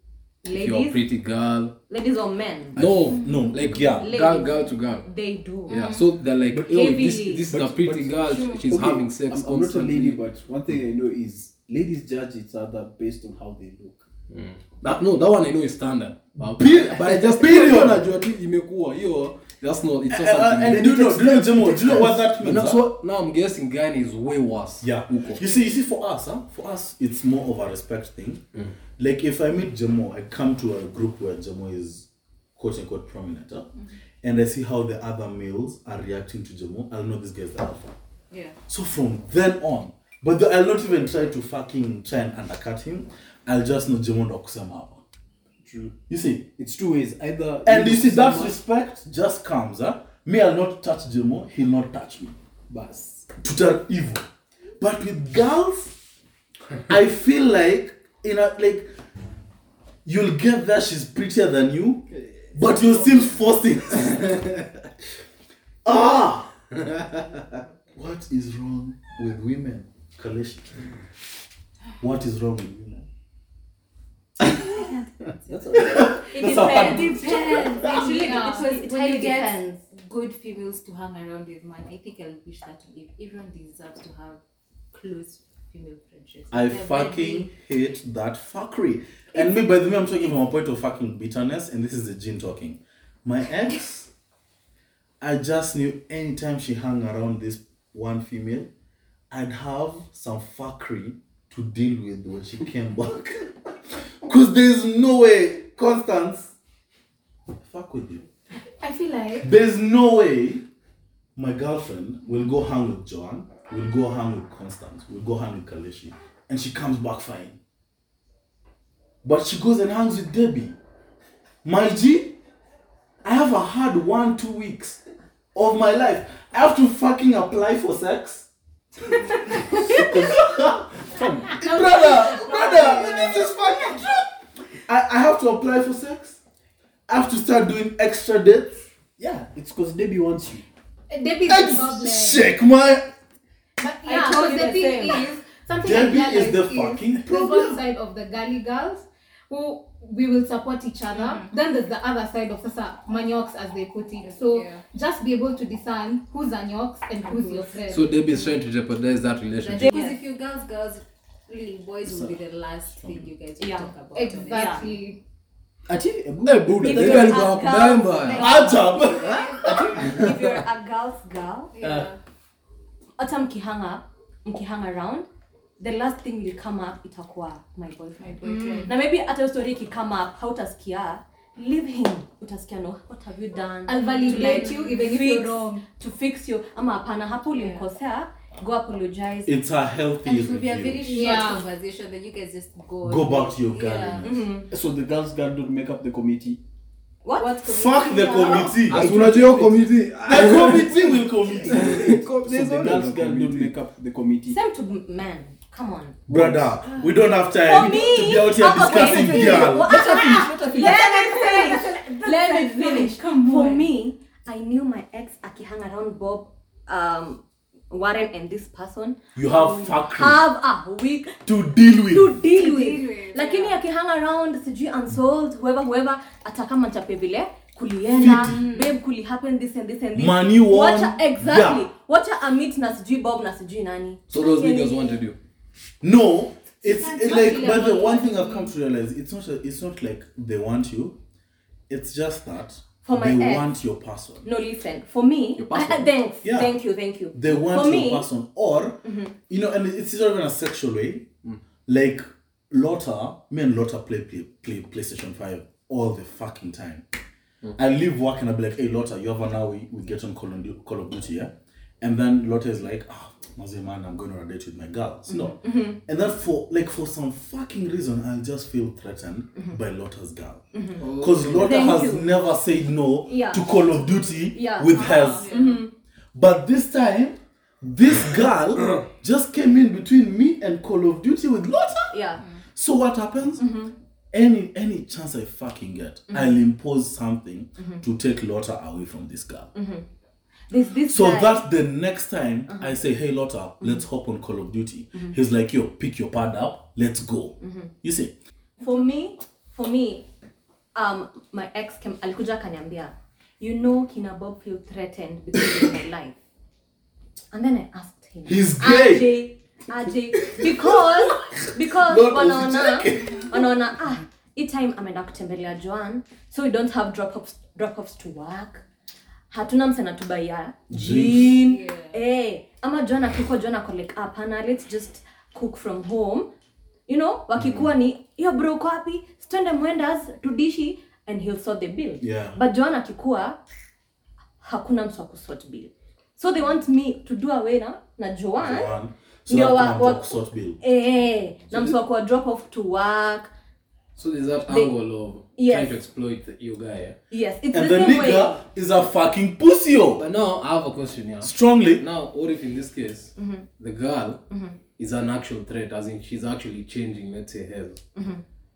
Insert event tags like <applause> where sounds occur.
If you're a ladies pretty girl. ladies or men No, No, like yeah. girl, girl to girl. they do Yeah, so they're like, oh, this, heavily. this is a pretty girl. She's Okay, having sex I'm, I'm not a constantly. lady, but one thing I know is ladies judge each other based on how they look. That, no, that one I know is standard. But, Pe- but I just period. Eh, Hiyo najua tu imekuwa hiyo. That's not. It's not something. Ah, and do you know, do you know, Jemo, do you know what that And means? that's huh? what now I'm guessing Ghana is way worse. Yeah. Huko. You see, you see, for us, huh? for us, it's more of a respect thing. Like if I meet Jamo, I come to a group where Jamo is quote unquote prominent, huh? and I see how the other males are reacting to Jamo. I'll know this guy's the alpha. Yeah. So from then on, but the, I'll not even try to fucking try and undercut him. I'll just know Jamo ndo kusema hapa. True. You see, It's two ways. Either and you see that someone- respect just comes. Huh? Me, I'll not touch Jamo. He'll not touch me. Bas. total evil. But with girls, I feel like you know, like you'll get that she's prettier than you, but you're still forcing. <laughs> ah, what is wrong with women, Kalesh? What is wrong with women? It That's how hard- depends. It depends. Actually, Yeah. because highly when you get depends. good females to hang around with, man, I think I wish that to live. Everyone deserves to have close female friendships. I They're fucking hate that fuckery. And me, by the way, I'm talking from a point of fucking bitterness, and this is the gene talking. My ex, I just knew anytime she hung around this one female, I'd have some fuckery to deal with when she came <laughs> back. Because there's no way, Constance, fuck with you. I feel like There's no way my girlfriend will go hang with Joan, will go hang with Constance, will go hang with Kaleshi, and she comes back fine. But she goes and hangs with Debbie. My G, I have a hard one, two weeks of my life. I have to fucking apply for sex. brother, brother, this is fucking true. I, I have to apply for sex. I have to start doing extra dates. Yeah, it's because Debbie wants you. eh, Debbie's the problem. Ex- Shake my But I yeah, told because you the the thing same. is, something Debbie I is the realized fucking there's problem. one side of the girly girls who we will support each other. Then there's the other side of sasa maniocs as they put it. So Yeah. just be able to discern who's an yox and who's your friend. So Debbie's trying to jeopardize that relationship. Because if you girls, girls, really, boys will be the last thing you guys will Yeah, talk about. exactly. Actually, a good Buddha, Because Debbie girls- alikuwa hakudamba. ajab. if you're a girl's girl Yeah. Uh, hata mkihanga mkihang around the last thing will come up itakuwa my boyfriend boyfriend. na maybe hata hiyo story ikicome up hautasikia leave him utasikia no what have you done I'll validate To you even if fix- you're wrong. to fix you ama hapana hapo ulimkosea go apologize It's a healthy And it will be a very review. short Yeah. conversation that you guys just go. Go back to your Yeah. garden. So the girls girl don't make up the committee. what, Fuck the committee. As unajua hiyo committee The committee will commit. <laughs> So the girls girl don't make up the committee. same to man come on Brother, we don't have time For me, to be out here I'm okay. discussing girl. Let her finish, let her finish. Let me finish. For me, I knew my ex Aki hang around Bob, um, Warren, and this person. You have would factory. Have a week To deal with. to deal deal with. with, Lakini yeah. akihang around sijui unsolved whoever whoever hata kama chape vile kulienda Mm. babe kuli happen this and this and this. Man, you won. Wacha exactly. Yeah. Wacha amit na sijui Bob na sijui nani. So those Yani- niggas wanted you. No, it's That's it, what like. we But the want. one thing I've come to realize, it's not. A, it's not like they want you. It's just that For my they ex. want your person. No, listen. For me, <laughs> Your password. thanks. Yeah. Thank you, thank you. They want For your me, mm-hmm. person, or you know, and it's not even a sexual way. Like Lotta, me and Lotta play, play play PlayStation Five all the fucking time. I leave work and I'll be like, "Hey Lotta, you have an hour. We, we get on Call of, Du- Call of Duty, yeah." And then Lotta is like, "Ah, oh, man, I'm going on a date with my girls." Mm-hmm. No, and then for like for some fucking reason, I just feel threatened by Lotta's girl because Lotta Mm-hmm. Thank has you. never said no Yeah. to Call of Duty Yeah. Ah. Mm-hmm. with hers. But this time, this girl just came in between me and Call of Duty with Lotta. yeah. So what happens? Mm-hmm. Any any chance I fucking get, I'll impose something Mm-hmm. to take Lotta away from this girl. There's this So guy. that the next time Uh-huh. I say, "Hey Lotta, Mm-hmm. let's hop on Call of Duty," he's like, "Yo, pick your pad up, let's go." Mm-hmm. You see, for me for me um my ex came, alikuja akaniambia you know kina bob feel threatened because of my <laughs> life and then i asked him He's gay. aje aje <laughs> because because Lord, wanaona usicheke. wanaona ah hii time ameenda kutembelea joan so we don't have drop offs drop offs to work hatuna msana tubaia jean yeah. ah. eh ama joan akikuwa joan ako like hapana let's just cook from home you know Mm. wakikuwa ni hiyo bro uko wapi stende mwendas tudishi and he'll sort the bill Yeah. but joan akikuwa hakuna mtu wa kusort bill so they want me to do away na na joan Joan. So Ndio that wa- comes wa- up sort bill. eh, na mtu wa kuwa drop off to work So there's that They- angle of Yes. trying to exploit the, your guy. Yeah? yes it's And the the same way nigga is a fucking pussy. yo. But now I have a question here. Strongly, Now, what if in this case Mm-hmm. the girl is an actual threat, as in she's actually changing, let's say, hell. Mm-hmm.